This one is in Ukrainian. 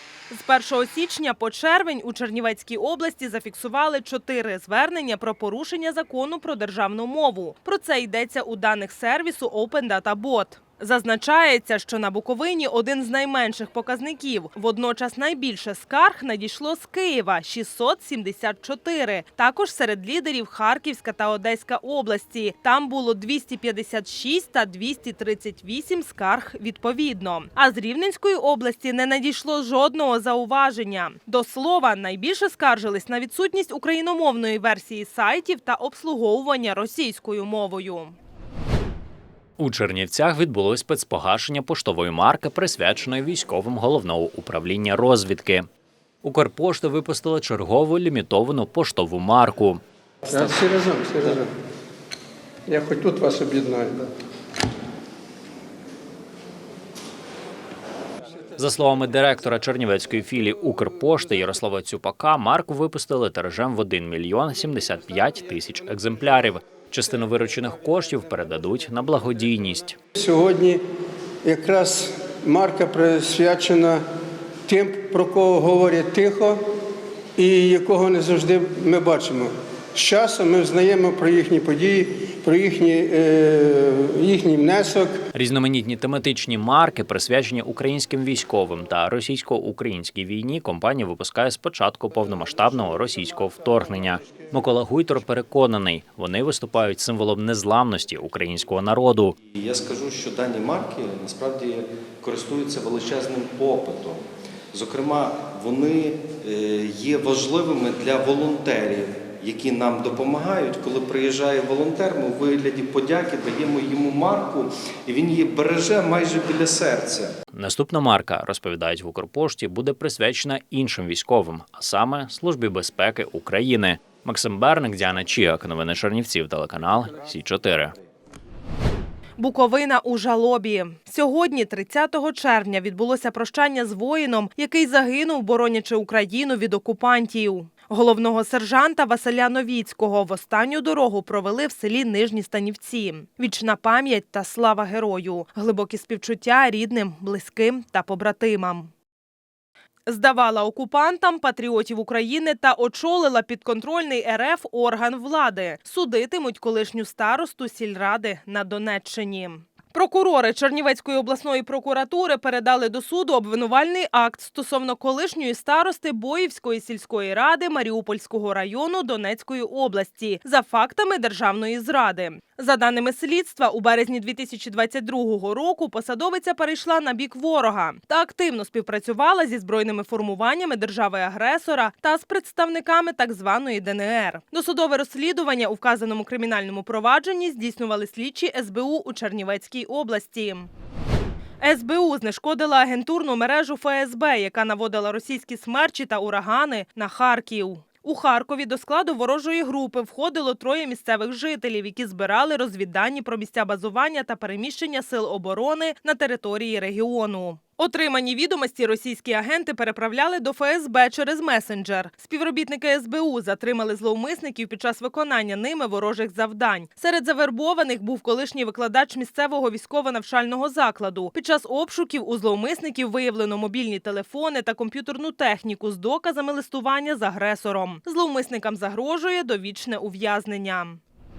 З 1 січня по червень у Чернівецькій області зафіксували чотири звернення про порушення закону про державну мову. Про це йдеться у даних сервісу Open Data Bot. Зазначається, що на Буковині один з найменших показників. Водночас найбільше скарг надійшло з Києва 674. Також серед лідерів Харківська та Одеська області. Там було 256 та 238 скарг відповідно. А з Рівненської області не надійшло жодного зауваження. До слова, найбільше скаржились на відсутність україномовної версії сайтів та обслуговування російською мовою. У Чернівцях відбулось спецпогашення поштової марки, присвяченої військовим головного управління розвідки. Укрпошта випустила чергову лімітовану поштову марку. всі разом, всі разом. Я хоч тут вас об'єднаю. За словами директора Чернівецької філії Укрпошти Ярослава Цюпака, марку випустили тиражем в 1 мільйон 75 тисяч екземплярів. Частину виручених коштів передадуть на благодійність. Сьогодні якраз марка присвячена тим, про кого говорять тихо і якого не завжди ми бачимо. З часом ми знаємо про їхні події, про їхні, е, їхній внесок. Різноманітні тематичні марки, присвячені українським військовим та російсько-українській війні, компанія випускає з початку повномасштабного російського вторгнення. Микола Гуйтор переконаний, вони виступають символом незламності українського народу. Я скажу, що дані марки насправді користуються величезним попитом. Зокрема, вони е, є важливими для волонтерів, які нам допомагають. Коли приїжджає волонтер, ми у вигляді подяки даємо йому марку, і він її береже майже біля серця. Наступна марка, розповідають в Укрпошті, буде присвячена іншим військовим, а саме Службі безпеки України. Максим Берник, Діана Чіак, новини Чернівців, телеканал Сі 4 Буковина у жалобі. Сьогодні, 30 червня, відбулося прощання з воїном, який загинув, боронячи Україну від окупантів. Головного сержанта Василя Новіцького в останню дорогу провели в селі Нижні Станівці. Вічна пам'ять та слава герою, глибокі співчуття рідним, близьким та побратимам. Здавала окупантам патріотів України та очолила підконтрольний РФ орган влади. Судитимуть колишню старосту сільради на Донеччині. Прокурори Чернівецької обласної прокуратури передали до суду обвинувальний акт стосовно колишньої старости Боївської сільської ради Маріупольського району Донецької області за фактами державної зради. За даними слідства, у березні 2022 року посадовиця перейшла на бік ворога та активно співпрацювала зі збройними формуваннями держави-агресора та з представниками так званої ДНР. Досудове розслідування у вказаному кримінальному провадженні здійснювали слідчі СБУ у Чернівецькій області. СБУ знешкодила агентурну мережу ФСБ, яка наводила російські смерчі та урагани на Харків. У Харкові до складу ворожої групи входило троє місцевих жителів, які збирали розвіддані про місця базування та переміщення сил оборони на території регіону. Отримані відомості російські агенти переправляли до ФСБ через месенджер. Співробітники СБУ затримали зловмисників під час виконання ними ворожих завдань. Серед завербованих був колишній викладач місцевого військово-навчального закладу. Під час обшуків у зловмисників виявлено мобільні телефони та комп'ютерну техніку з доказами листування з агресором. Зловмисникам загрожує довічне ув'язнення.